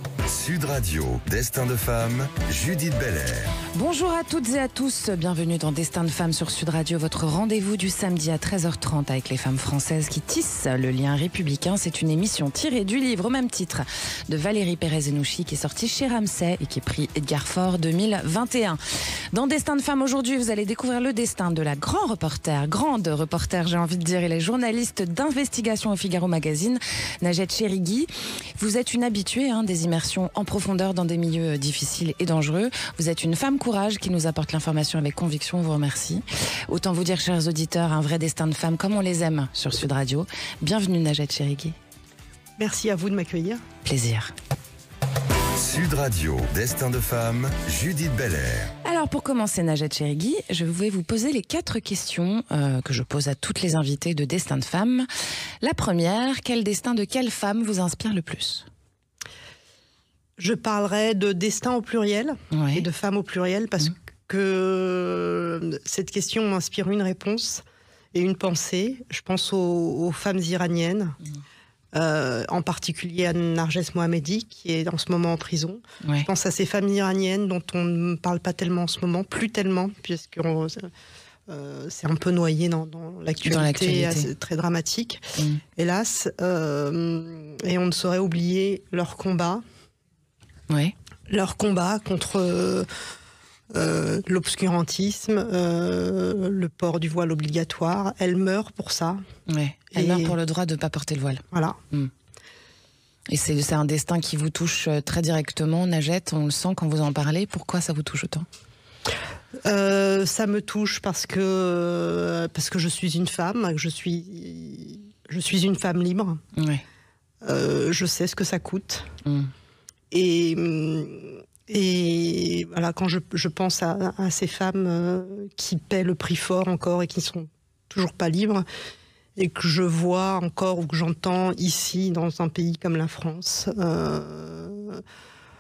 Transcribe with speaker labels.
Speaker 1: Sud Radio, Destin de femme, Judith Belair.
Speaker 2: Bonjour à toutes et à tous, bienvenue dans Destin de femme sur Sud Radio, votre rendez-vous du samedi à 13h30 avec les femmes françaises qui tissent le lien républicain. C'est une émission tirée du livre au même titre de Valérie Pérez-Enouchi qui est sorti chez Ramsay et qui est pris Edgar Ford 2021. Dans Destin de femme aujourd'hui, vous allez découvrir le destin de la grand reporter, grande reporter, j'ai envie de dire, et les journalistes d'investigation au Figaro Magazine, Najette Cherigui. Vous êtes une habituée hein, des immersions en profondeur dans des milieux difficiles et dangereux. Vous êtes une femme courage qui nous apporte l'information avec conviction. On vous remercie. Autant vous dire, chers auditeurs, un vrai destin de femme comme on les aime sur Sud Radio. Bienvenue, Najat Cherigui.
Speaker 3: Merci à vous de m'accueillir.
Speaker 2: Plaisir.
Speaker 1: Sud Radio, Destin de femme, Judith Belair.
Speaker 2: Alors pour commencer, Najat Cherigui, je vais vous poser les quatre questions euh, que je pose à toutes les invitées de Destin de femme. La première, quel destin de quelle femme vous inspire le plus?
Speaker 3: Je parlerai de destin au pluriel
Speaker 2: Ouais.
Speaker 3: et de femme au pluriel parce
Speaker 2: Mhm.
Speaker 3: que cette question m'inspire une réponse et une pensée. Je pense aux, aux femmes iraniennes,
Speaker 2: Mhm.
Speaker 3: euh, en particulier à Narges Mohammedi qui est en ce moment en prison.
Speaker 2: Ouais.
Speaker 3: Je pense à ces femmes iraniennes dont on ne parle pas tellement en ce moment, plus tellement, puisque euh, c'est un peu noyé dans, dans l'actualité, très dramatique,
Speaker 2: Mm.
Speaker 3: hélas. Euh, et on ne saurait oublier leur combat
Speaker 2: Ouais.
Speaker 3: leur combat contre euh, euh, l'obscurantisme, euh, le port du voile obligatoire. Elle meurt pour ça.
Speaker 2: Ouais. Elle
Speaker 3: Et-
Speaker 2: meurt pour le droit de ne pas porter le voile.
Speaker 3: Voilà.
Speaker 2: Et c'est un destin qui vous touche très directement, Najette. On le sent quand vous en parlez. Pourquoi ça vous touche autant?
Speaker 3: Euh, ça me touche parce que parce que je suis une femme, je suis je suis une femme libre.
Speaker 2: Ouais.
Speaker 3: Euh, je sais ce que ça coûte.
Speaker 2: Mm.
Speaker 3: Et, et voilà, quand je, je pense à, à ces femmes euh, qui paient le prix fort encore et qui sont toujours pas libres, et que je vois encore ou que j'entends ici, dans un pays comme la France, euh,